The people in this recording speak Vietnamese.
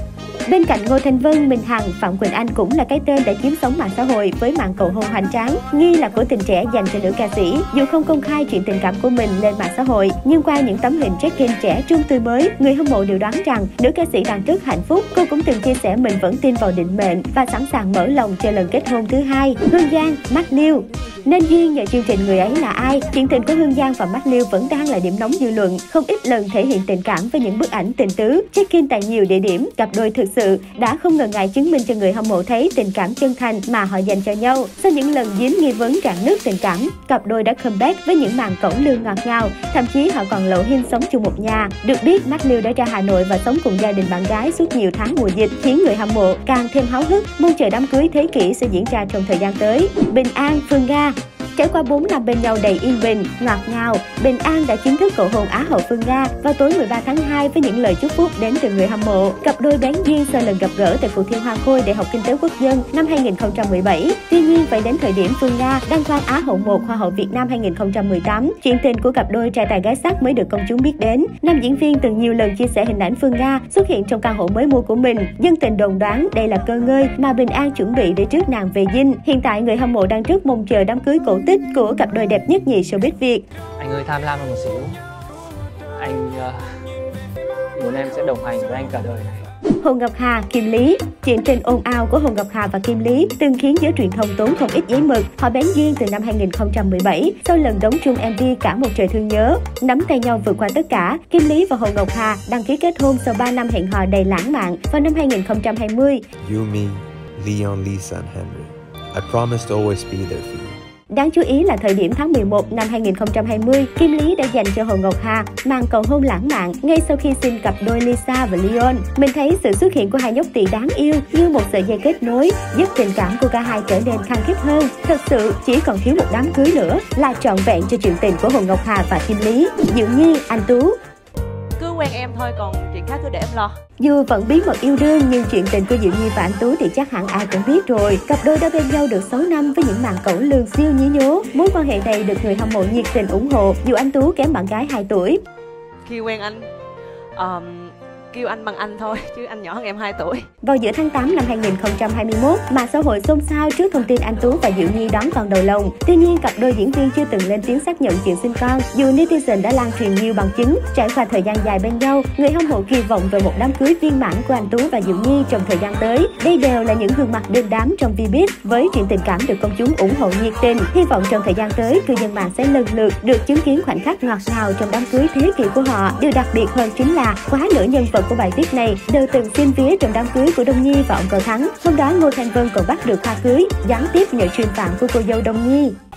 Bên cạnh Ngô Thanh Vân, Minh Hằng, Phạm Quỳnh Anh cũng là cái tên đã chiếm sóng mạng xã hội với màn cầu hôn hoành tráng, nghi là của tình trẻ dành cho nữ ca sĩ. Dù không công khai chuyện tình cảm của mình lên mạng xã hội, nhưng qua những tấm hình check-in trẻ trung tươi mới, người hâm mộ đều đoán rằng nữ ca sĩ đang rất hạnh phúc. Cô cũng từng chia sẻ mình vẫn tin vào định mệnh và sẵn sàng mở lòng cho lần kết hôn thứ hai. Hương Giang, Mắt Liêu nên duyên nhờ chương trình người ấy là ai, chuyện tình của Hương Giang và Mắt Liêu vẫn đang là điểm nóng dư luận. Không ít lần thể hiện tình cảm với những bức ảnh tình tứ, check-in tại nhiều địa điểm, cặp đôi thực sự đã không ngần ngại chứng minh cho người hâm mộ thấy tình cảm chân thành mà họ dành cho nhau. Sau những lần dính nghi vấn rạn nứt tình cảm, cặp đôi đã comeback với những màn cổng lương ngọt ngào, thậm chí họ còn lộ hình sống chung một nhà. Được biết, Mắt Liêu đã ra Hà Nội và sống cùng gia đình bạn gái suốt nhiều tháng mùa dịch, khiến người hâm mộ càng thêm háo hức, mong chờ đám cưới thế kỷ sẽ diễn ra trong thời gian tới. Bình An, Phương Nga Trải qua 4 năm bên nhau đầy yên bình, ngọt ngào, Bình An đã chính thức cầu hôn Á hậu Phương Nga vào tối 13 tháng 2 với những lời chúc phúc đến từ người hâm mộ. Cặp đôi bén duyên sau lần gặp gỡ tại cuộc thi Hoa Khôi Đại học Kinh tế Quốc dân năm 2017. Tuy nhiên, phải đến thời điểm Phương Nga đăng quang Á hậu 1 Hoa hậu Việt Nam 2018, chuyện tình của cặp đôi trai tài gái sắc mới được công chúng biết đến. Nam diễn viên từng nhiều lần chia sẻ hình ảnh Phương Nga xuất hiện trong căn hộ mới mua của mình. Dân tình đồn đoán đây là cơ ngơi mà Bình An chuẩn bị để trước nàng về dinh. Hiện tại người hâm mộ đang rất mong chờ đám cưới cổ tích của cặp đôi đẹp nhất nhì showbiz Việt. Anh ơi tham lam một xíu. Anh uh, muốn em sẽ đồng hành với anh cả đời này. Hồ Ngọc Hà, Kim Lý Chuyện tình ồn ào của Hồ Ngọc Hà và Kim Lý từng khiến giới truyền thông tốn không ít giấy mực. Họ bén duyên từ năm 2017 sau lần đóng chung MV Cả một trời thương nhớ. Nắm tay nhau vượt qua tất cả, Kim Lý và Hồ Ngọc Hà đăng ký kết hôn sau 3 năm hẹn hò đầy lãng mạn vào năm 2020. You, me, Leon, Lisa and Henry. I promise to always be there for you. Đáng chú ý là thời điểm tháng 11 năm 2020, Kim Lý đã dành cho Hồ Ngọc Hà màn cầu hôn lãng mạn ngay sau khi xin cặp đôi Lisa và Leon. Mình thấy sự xuất hiện của hai nhóc tỷ đáng yêu như một sợi dây kết nối, giúp tình cảm của cả hai trở nên khăng khít hơn. Thật sự chỉ còn thiếu một đám cưới nữa là trọn vẹn cho chuyện tình của Hồ Ngọc Hà và Kim Lý. Diệu Nhi, anh Tú, quen em thôi còn chuyện khác cứ để em lo dù vẫn bí mật yêu đương nhưng chuyện tình của Diệu Nhi và anh Tú thì chắc hẳn ai cũng biết rồi. Cặp đôi đã bên nhau được 6 năm với những màn cẩu lương siêu nhí nhố. Mối quan hệ này được người hâm mộ nhiệt tình ủng hộ dù anh Tú kém bạn gái 2 tuổi. Khi quen anh um, kêu anh bằng anh thôi chứ anh nhỏ hơn em 2 tuổi. Vào giữa tháng 8 năm 2021, mạng xã hội xôn xao trước thông tin anh Tú và Diệu Nhi đón con đầu lồng. Tuy nhiên, cặp đôi diễn viên chưa từng lên tiếng xác nhận chuyện sinh con. Dù netizen đã lan truyền nhiều bằng chứng, trải qua thời gian dài bên nhau, người hâm mộ kỳ vọng về một đám cưới viên mãn của anh Tú và Diệu Nhi trong thời gian tới. Đây đều là những gương mặt đơn đám trong Vbiz với chuyện tình cảm được công chúng ủng hộ nhiệt tình. Hy vọng trong thời gian tới, cư dân mạng sẽ lần lượt được chứng kiến khoảnh khắc ngọt ngào trong đám cưới thế kỷ của họ. Điều đặc biệt hơn chính là quá nửa nhân vật của bài viết này đều từng xin vía trong đám cưới của Đông Nhi và ông Cờ Thắng. Hôm đó Ngô Thanh Vân còn bắt được hoa cưới, gián tiếp nhờ truyền phạm của cô dâu Đông Nhi.